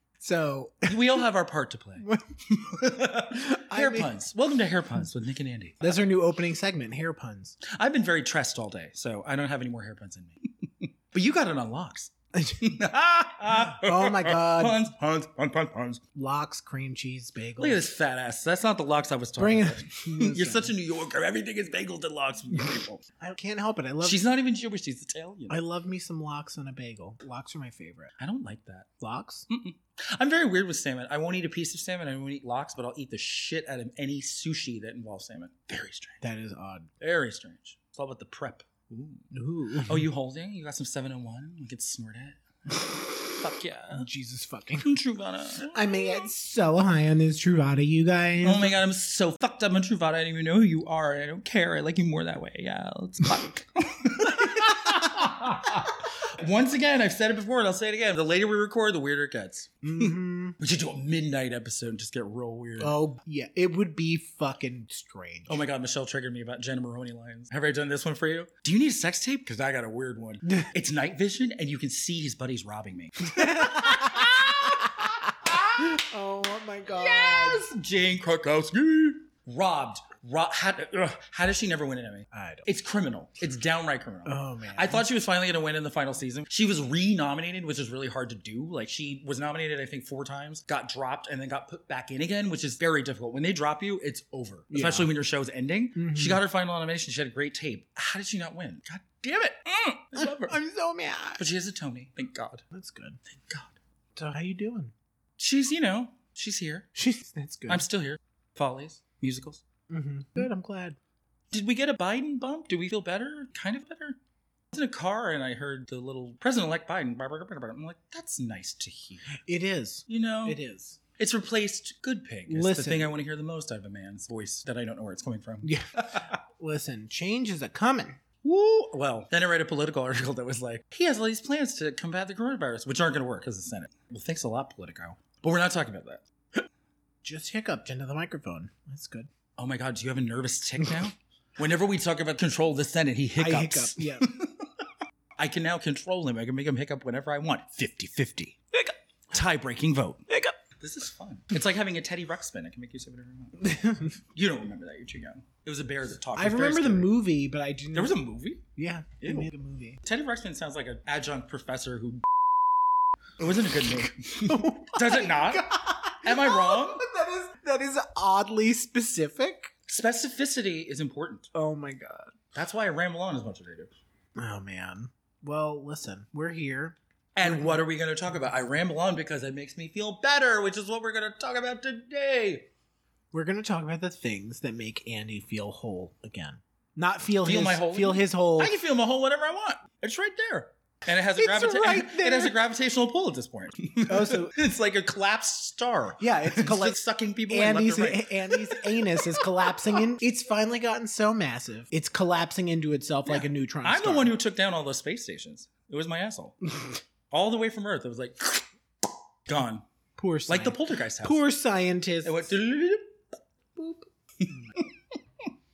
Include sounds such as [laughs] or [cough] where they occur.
So, [laughs] we all have our part to play. hair mean- puns. Welcome to hair puns with Nick and Andy. that's our new opening segment hair puns. I've been very tressed all day, so I don't have any more hair puns in me. [laughs] but you got it on locks. oh Oh my God. Puns, puns, pun, pun, puns. Locks, cream cheese, bagels. Look at this fat ass. That's not the locks I was talking Bring it. about. [laughs] You're such a New Yorker. Everything is bagels [laughs] and locks. with you people. I can't help it. I love. She's not even Jewish. She's Italian. I love me some locks on a bagel. Locks are my favorite. I don't like that. Locks? I'm very weird with salmon. I won't eat a piece of salmon. I won't eat locks, but I'll eat the shit out of any sushi that involves salmon. Very strange. That is odd. Very strange. It's all about the prep. Ooh. Oh, you holding? You got some 701? We could snort it. Fuck yeah. [laughs] Jesus fucking. Truvada. I may get so high on this Truvada, you guys. [laughs] Oh my god, I'm so fucked up on Truvada. I don't even know who you are. and I don't care. I like you more that way. Yeah, let's fuck. [laughs] Once again, I've said it before and I'll say it again. The later we record, the weirder it gets. Mhm. We should do a midnight episode and just get real weird. Oh, yeah. It would be fucking strange. [laughs] Oh my God, Michelle triggered me about Jenna Maroney lines. Have I done this one for you? Do you need a sex tape? Because I got a weird one. It's night vision, and you can see his buddies robbing me. oh my god. Jane Krakowski robbed. Ro- how, ugh, how does she never win an Emmy? I don't. It's criminal. It's downright criminal. Oh man. I thought she was finally going to win in the final season. She was re-nominated, which is really hard to do. Like she was nominated, I think, four times, got dropped, and then got put back in again, which is very difficult. When they drop you, it's over, Yeah. especially when your show's ending. Mhm. She got her final nomination. She had a great tape. How did she not win? God damn it! Mm, I [laughs] love her. I'm so mad. but she has a Tony. Thank God. That's good. Thank God. So how you doing? She's you know she's here. She's that's good. I'm still here. Follies, musicals. Mhm. Good. I'm glad. Did we get a Biden bump? Do we feel better? Kind of better. I was in a car and I heard the little President-elect Biden. I'm like, that's nice to hear. It is. You know, It is. It's replaced Good Pig. It's Listen. the thing I want to hear the most out of a man's voice that I don't know where it's coming from. [laughs] Yeah. Listen, change is a coming. Woo! Well, then I read a political [laughs] article that was like, he has all these plans to combat the coronavirus, which aren't going to work because the Senate. Well, thanks a lot, Politico. But we're not talking about that. Just hiccuped into the microphone. That's good. Oh my God, do you have a nervous [laughs] tick now? Whenever we talk about control of the Senate, he hiccups. I I, hiccup. Yeah. can now control him. I can make him hiccup whenever I want. 50 50. Hiccup. Tie breaking vote. Hiccup. This is fun. It's like having a Teddy Ruxpin. I can make you say whatever I want. [laughs] You don't remember that. You're too young. It was a bear that talked. I It was very remember the scary. movie, but I didn't. There was a movie? yeah. They Ew. made a [laughs] movie. Teddy Ruxpin sounds like an adjunct professor who. [laughs] It wasn't a good [laughs] name. Does Oh it not? [laughs] Am I wrong? that is that is oddly specific. Specificity is important. Oh my god. That's why I ramble on as much as I do. Oh man. Well, listen, we're here. Mm. And what are we going to talk about? I ramble on because it makes me feel better, which is what we're going to talk about today. We're gonna talk about the things that make Andy feel whole again. Not feel, Feel his my whole- feel his whole. I can feel my whole whenever I want. It's right there. And it has a It's gravita- right [laughs] It has there. a gravitational pull at this point. Oh, so- [laughs] it's like a collapsed star. yeah, it's [laughs] It's collect- just sucking people Andy's in left and [laughs] right. Andy's anus is collapsing [laughs] in. It's finally gotten so massive, it's collapsing into itself like a neutron. I'm the star. one who took down all those space stations. It was my [laughs] asshole. all the way from Earth. It was like gone. poor Like the scientist. poltergeist house. poor scientist. It went [laughs] boop.